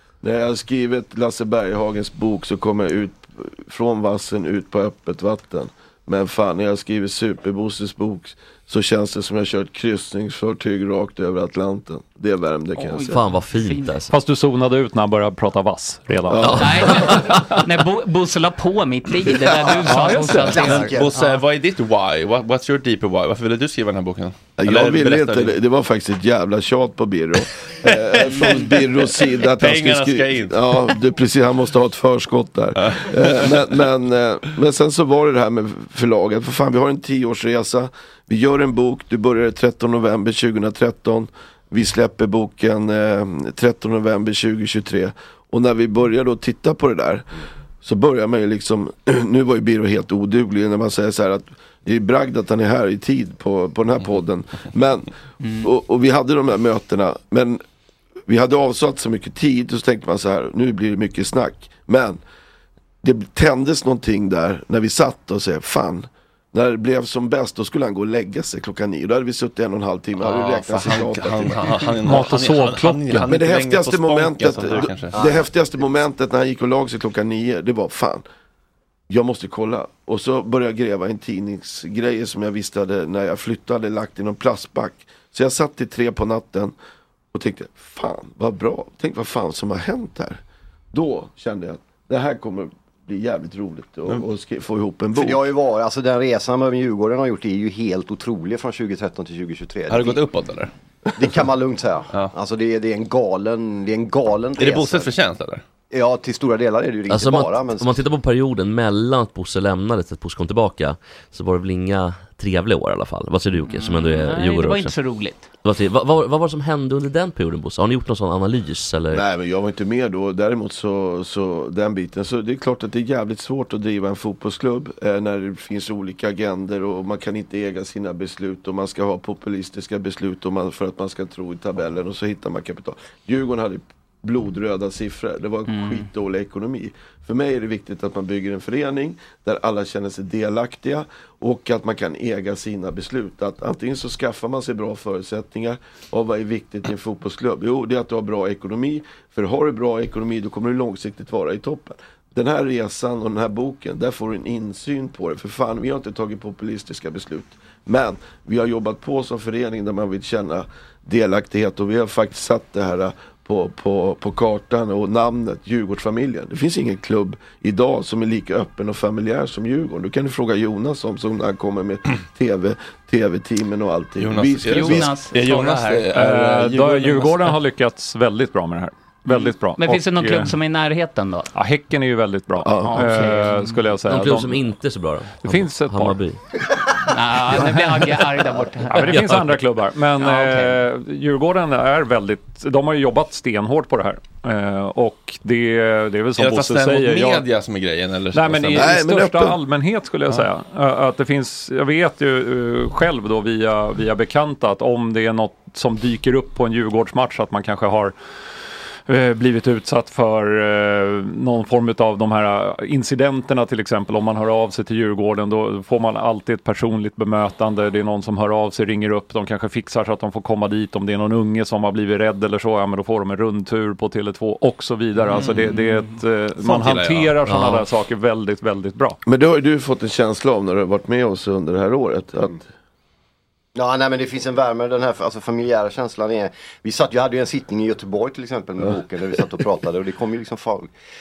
När jag har skrivit Lasse Berghagens bok så kommer jag ut från vassen ut på öppet vatten. Men fan, när jag skriver Superbosses bok så känns det som jag kört kryssningsfartyg rakt över Atlanten. Det värmde kan jag säga. Fan vad fint alltså. Fast du zonade ut när han började prata vass redan. Ja. Nej, när Bo- Bosse la på mitt i det där du sa. Bosse, att det- Bosse, vad är ditt why? What, what's your deeper why? Varför ville du skriva den här boken? Jag Eller ville berätta inte, det. din- det var faktiskt ett jävla tjat på Birro. eh, från Birros sida. Att han Pengarna skri- ska in. Ja, det, precis. Han måste ha ett förskott där. eh, men, men, eh, men sen så var det det här med förlaget. För fan, vi har en tioårsresa. Vi gör en bok. Du börjar 13 november 2013. Vi släpper boken eh, 13 november 2023. Och när vi börjar då titta på det där så börjar man ju liksom, nu var ju Birro helt oduglig när man säger så här att det är bragd att han är här i tid på, på den här podden. Men, och, och vi hade de här mötena, men vi hade avsatt så mycket tid och så tänkte man så här, nu blir det mycket snack. Men det tändes någonting där när vi satt och sa, fan, när det blev som bäst då skulle han gå och lägga sig klockan nio. Då hade vi suttit en och en halv timme, hade vi Ja, räknat för cirka han- åtta han- timmar. han- han- Mat och han- sovklocka. han- han- han- Men det han- han- häftigaste han- han- han- momentet, han- han- han- han- han- han- det häftigaste momentet när han gick och lag sig klockan nio, det var fan. jag måste kolla. Och så började jag gräva i en tidningsgrejer som jag visste hade, när jag flyttade, lagt i någon plastback. Så jag satt till tre på natten och tänkte, fan vad bra, tänk vad fan som har hänt här. Då kände jag att det här kommer bli jävligt roligt Mm. och, och skri- få ihop en För bok. det har ju varit, alltså den resan med Djurgården har gjort är ju helt otrolig från 2013 till 2023. Har det gått uppåt eller? Det kan man lugnt säga. Alltså det är, det är en galen, det är en galen Är det resa. Bosses förtjänst eller? Ja, till stora delar är det ju det, Alltså om inte man, bara. Men om man tittar på perioden mellan att Bosse lämnade till att Bosse kom tillbaka så var det väl inga trevliga år i alla fall. Vad säger du Jocke som ändå är Mm, Nej, Djurgårdare det var också? inte så roligt. Vad, säger- vad, vad, vad var det som hände under den perioden Bosse? Har ni gjort någon sån analys eller? Nej men jag var inte med då, däremot så, så den biten. Så det är klart att det är jävligt svårt att driva en fotbollsklubb eh, när det finns olika agender och man kan inte äga sina beslut och man ska ha populistiska beslut och man, för att man ska tro i tabellen och så hittar man kapital. Djurgården hade blodröda siffror, det var Mm. skitdålig ekonomi. För mig är det viktigt att man bygger en förening där alla känner sig delaktiga och att man kan äga sina beslut. Att antingen så skaffar man sig bra förutsättningar. Och vad är viktigt i en fotbollsklubb? Jo, det är att du har bra ekonomi. För har du bra ekonomi, då kommer du långsiktigt vara i toppen. Den här resan och den här boken, där får du en insyn på det. För fan, vi har inte tagit populistiska beslut. Men vi har jobbat på som förening där man vill känna delaktighet och vi har faktiskt satt det här på, på, på kartan och namnet Djurgårdsfamiljen. Det finns ingen klubb idag som är lika öppen och familjär som Djurgården. Du kan du fråga Jonas om som när han kommer med TV, TV-teamen och allting. Jonas, Vi ska- är det så? vi- Jonas, är Jonas det? Eh, Djurgården- Djurgården har lyckats väldigt bra med det här. Väldigt bra. Men finns det någon Och, eh, klubb som är i närheten då? Ja, Häcken är ju väldigt bra. Ja, eh, okej. skulle jag säga. Någon klubb De- som inte är så bra då? Det finns ett Hammarby. Ja, nu blir Agge arg där borta. Ja, men det finns andra klubbar. Men Ja, eh, Djurgården är väldigt, de har ju jobbat stenhårt på det här. Eh, och det, det är väl som Är det Bosse fastän mot säger. jag- media som är grejen eller? Nej men i, i Nej, men största öppen- allmänhet skulle jag Ja. säga. Ö, Att det finns, jag vet ju eh, själv då via, via bekanta att om det är något som dyker upp på en Djurgårdsmatch att man kanske har eh, blivit utsatt för eh, någon form av de här incidenterna till exempel. Om man hör av sig till Djurgården då får man alltid ett personligt bemötande. Det är någon som hör av sig, ringer upp, de kanske fixar så att de får komma dit. Om det är någon unge som har blivit rädd eller så, ja men då får de en rundtur på Tele2 och så vidare. Mm. Alltså det, det är ett, eh, Sånt man gillar jag. hanterar sådana Ja. där saker väldigt, väldigt bra. Men det har ju du fått en känsla av när du har varit med oss under det här året. Att Mm. Ja, nej men det finns en värme, den här alltså, familjära känslan är. Vi satt, jag hade ju en sittning i Göteborg till exempel med boken där vi satt och pratade och det kom ju liksom folk,